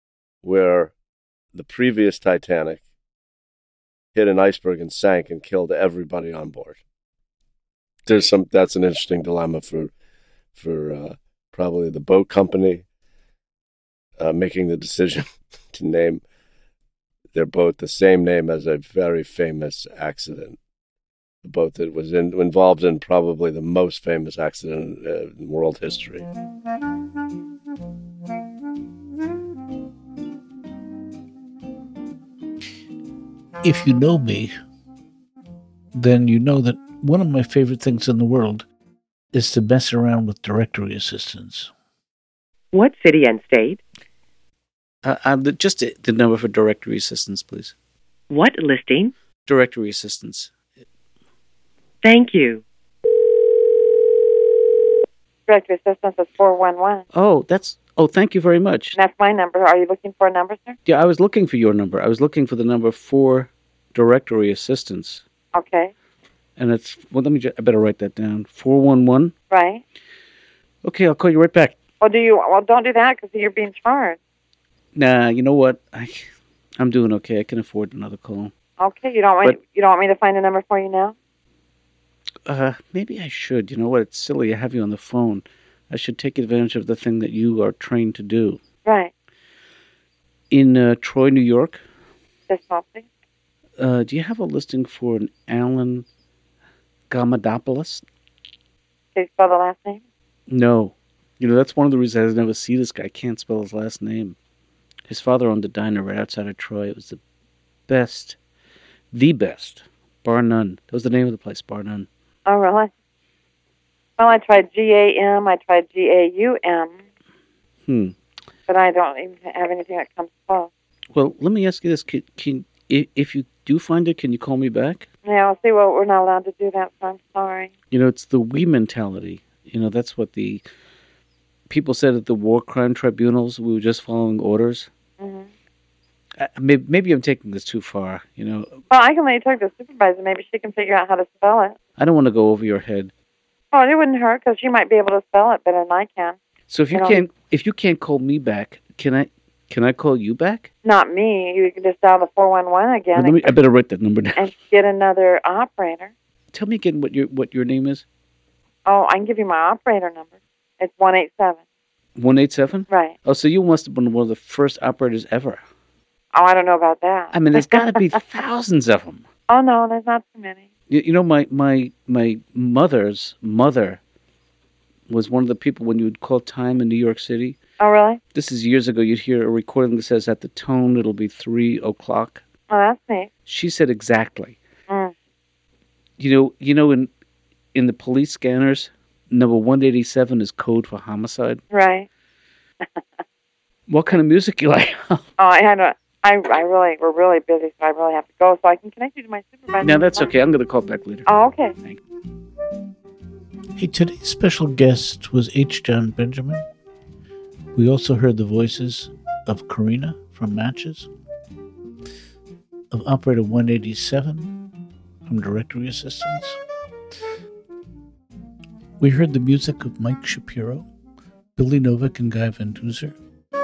where the previous Titanic hit an iceberg and sank and killed everybody on board? there's some that's an interesting dilemma for for uh, probably the boat company uh, making the decision to name their boat the same name as a very famous accident the boat that was in, involved in probably the most famous accident uh, in world history if you know me then you know that one of my favorite things in the world is to mess around with directory assistants. What city and state? Uh, uh, the, just the, the number for directory assistants, please. What listing? Directory assistants. Thank you. Directory assistance is 411. Oh, that's. Oh, thank you very much. That's my number. Are you looking for a number, sir? Yeah, I was looking for your number. I was looking for the number for directory assistants. Okay and it's well. Let me. Just, I better write that down. Four one one. Right. Okay, I'll call you right back. Well, do you? Well, don't do that because you're being charged. Nah, you know what? I, I'm doing okay. I can afford another call. Okay, you don't want but, you don't want me to find a number for you now. Uh, maybe I should. You know what? It's silly. I have you on the phone. I should take advantage of the thing that you are trained to do. Right. In uh, Troy, New York. Just small, please. Uh, do you have a listing for an Allen Gamadopoulos. Can you spell the last name? No. You know, that's one of the reasons I never see this guy. I can't spell his last name. His father owned a diner right outside of Troy. It was the best, the best, bar none. That was the name of the place, bar none. Oh, really? Well, I tried G A M, I tried G A U M. Hmm. But I don't even have anything that comes close. Well, let me ask you this. Can, can if you do find it, can you call me back? Yeah, I'll see. Well, we're not allowed to do that, so I'm sorry. You know, it's the we mentality. You know, that's what the people said at the war crime tribunals. We were just following orders. Mm-hmm. Uh, maybe, maybe, I'm taking this too far. You know. Well, I can let you talk to the supervisor. Maybe she can figure out how to spell it. I don't want to go over your head. Oh, it wouldn't hurt because you might be able to spell it better than I can. So if you, you can't, know? if you can't call me back, can I? Can I call you back? Not me. You can just dial the four one one again. Well, me, I better write that number down. And get another operator. Tell me again what your what your name is. Oh, I can give you my operator number. It's one eight seven. One eight seven. Right. Oh, so you must have been one of the first operators ever. Oh, I don't know about that. I mean, there's got to be thousands of them. Oh no, there's not too many. You, you know, my my my mother's mother was one of the people when you would call time in New York City. Oh, really? This is years ago. You'd hear a recording that says, at the tone, it'll be 3 o'clock. Oh, that's neat. She said exactly. Mm. You know, you know, in in the police scanners, number 187 is code for homicide. Right. what kind of music you like? oh, I had a... I, I really, we're really busy, so I really have to go. So I can connect you to my supervisor. No, that's okay. I'm going to call back later. Oh, okay. Thanks. Hey, today's special guest was H. John Benjamin. We also heard the voices of Karina from Matches, of Operator 187 from Directory Assistance. We heard the music of Mike Shapiro, Billy Novak, and Guy Van Duzer.